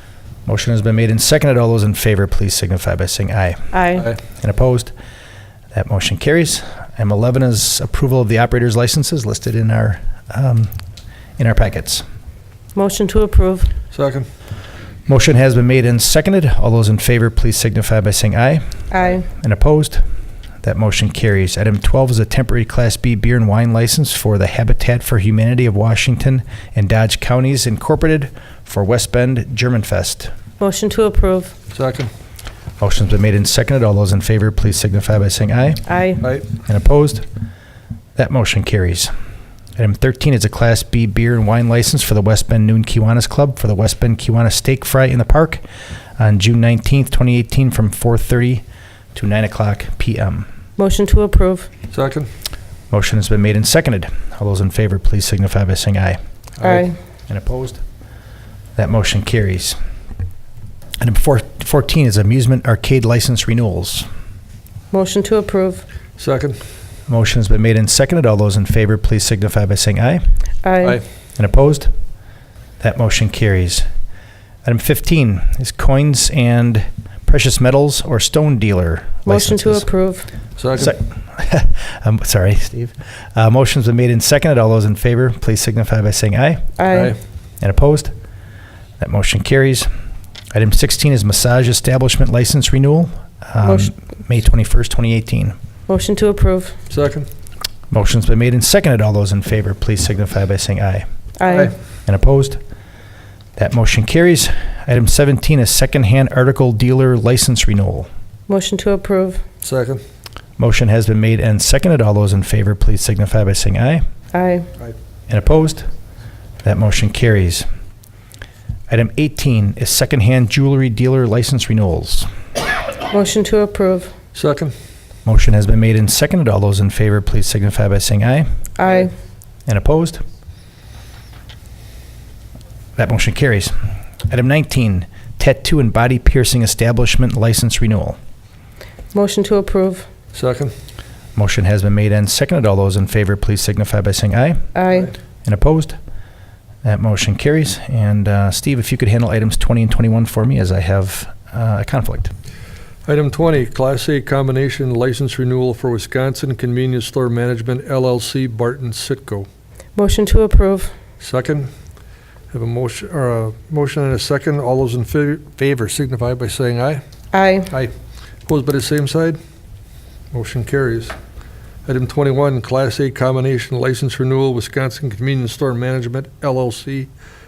Motion has been made and seconded. All those in favor, please signify by saying aye. Aye. And opposed? That motion carries. Item 11 is approval of the operator's licenses listed in our, um, in our packets. Motion to approve. Second. Motion has been made and seconded. All those in favor, please signify by saying aye. Aye. And opposed? That motion carries. Item 12 is a temporary Class B beer and wine license for the Habitat for Humanity of Washington and Dodge Counties Incorporated for West Bend Germanfest. Motion to approve. Second. Motion's been made and seconded. All those in favor, please signify by saying aye. Aye. Aye. And opposed? That motion carries. Item 13 is a Class B beer and wine license for the West Bend Noon Kiwanis Club for the West Bend Kiwanis Steak Fry in the Park on June 19th, 2018, from 4:30 to 9 o'clock p.m. Motion to approve. Second. Motion has been made and seconded. All those in favor, please signify by saying aye. Aye. And opposed? That motion carries. Item four- 14 is amusement arcade license renewals. Motion to approve. Second. Motion has been made and seconded. All those in favor, please signify by saying aye. Aye. And opposed? That motion carries. Item 15 is coins and precious metals or stone dealer Motion to licenses. approve. Second. Sec- I'm sorry, Steve. Uh, Motion's been made and seconded. All those in favor, please signify by saying aye. Aye. And opposed? That motion carries. Item 16 is massage establishment license renewal, um, Motion- May 21st, 2018. Motion to approve. Second. Motion's been made and seconded. All those in favor, please signify by saying aye. Aye. And opposed? That motion carries. Item 17 is secondhand article dealer license renewal. Motion to approve. Second. Motion has been made and seconded. All those in favor, please signify by saying aye. Aye. And opposed? That motion carries. Item 18 is secondhand jewelry dealer license renewals. Motion to approve. Second. Motion has been made and seconded. All those in favor, please signify by saying aye. Aye. And opposed? That motion carries. Item 19, tattoo and body piercing establishment license renewal. Motion to approve. Second. Motion has been made and seconded. All those in favor, please signify by saying aye. Aye. And opposed? That motion carries. And uh, Steve, if you could handle items 20 and 21 for me, as I have uh, a conflict. Item 20, Class A Combination License Renewal for Wisconsin Convenience Store Management LLC, Barton Sitco. Motion to approve. Second. Have a motion, or a motion and a second. All those in fa- favor signify by saying aye. Aye. Opposed by the same side? Motion carries. Item 21, Class A Combination License Renewal, Wisconsin Convenience Store Management LLC,